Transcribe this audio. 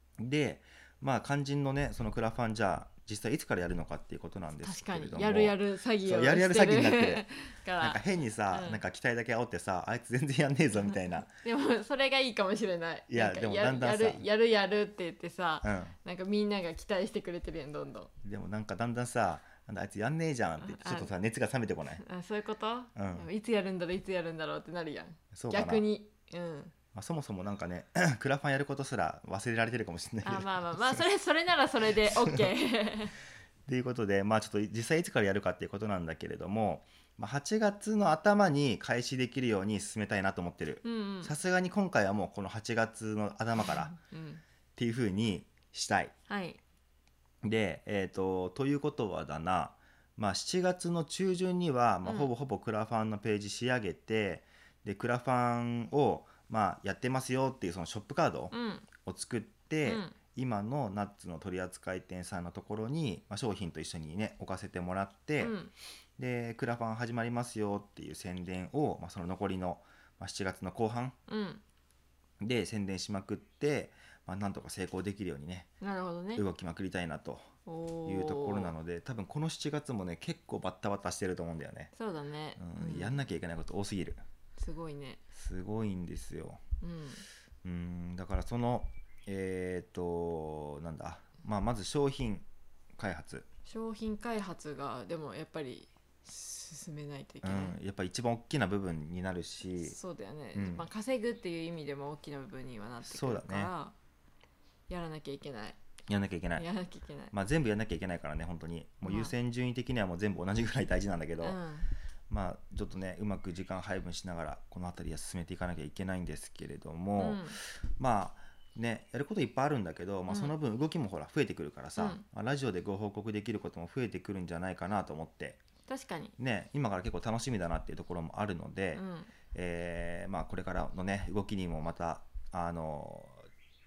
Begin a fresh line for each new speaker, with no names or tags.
でまあ肝心のねそのクラファンじゃあ実際いつからやるのかっていうことなんで
確
すけ
か
れ
に
ども
やるやる詐欺
そ
を
うやるやる
して
詐欺になってる
か
なんから変にさ、
うん
なんか期待だけ煽ってさあいつ全然やんねえぞみ たいな
でもそれがいいかもしれない
いや
なんか
でも
や
だんだんさ
やるやるやるって言ってさ
う
なんかみんなが期待してくれてるやんどんどん
んでもなんかだんだんさなんだあいつやんねえじゃんって言ってちょっとさ熱が冷めてこない
あそういうこと、
うん
でもいつやるんだろういつやるんだろうってなるやん
そうかな
逆にうん
まあ、そもそもなんかね クラファンやることすら忘れられてるかもしれないけど
あまあまあ まあそれそれならそれで OK
ということで、まあ、ちょっと実際いつからやるかっていうことなんだけれども、まあ、8月の頭に開始できるように進めたいなと思ってる
うんうん
さすがに今回はもうこの8月の頭からっ
うん
ていうふうにしたい
はい
でえっ、とということはだな、まあ、7月の中旬には、まあ、
うん
ほぼほぼクラファンのページ仕上げて、でクラファンを、まあ、やってますよっていうそのショップカード
うん
を作っ
う
て、
ん
今のナッツの取り扱い店さんのところに、まあ、商品と一緒にね置かせてもらって、
うん
でクラファン始まりますよっていう宣伝を、まあ、その残りの、まあ、7月の後半
うん
で宣伝しまくって、まあ、なんとか成功できるようにね
なるほどね
動きまくりたいなと
おー
いうところなので多分この7月もね結構バッタバタしてると思うんだよね、
そうだね、
うんやんなきゃいけないこと多すぎる
すごいね
すごいんですよ
うん
うんだからそのえっ、となんだ、まあ、まず商品開発、
商品開発がでもやっぱり進めないといけ
う
ない、
ん、やっぱ一番大きな部分になるし
そうだよね、
うん
まあ、稼ぐっていう意味でも大きな部分にはなってくる
そう
か
だね
ら、やらなきゃいけない、
やんなきゃいけない
やらなきゃいけない、
まあ、全部やんなきゃいけないからね本当にもう
まあ
優先順位的にはもう全部同じぐらい大事なんだけど、
うん
まあちょっとねうまく時間配分しながらこの辺りは進めていかなきゃいけないんですけれど
う
も、
ん
まあねやることいっぱいあるんだけど、まあ、
うん
その分動きもほら増えてくるからさ、
うん
まあラジオでご報告できることも増えてくるんじゃないかなと思って
確かに、
ね今から結構楽しみだなっていうところもあるので、
うん、
えーまあ、これからのね動きにもまたあの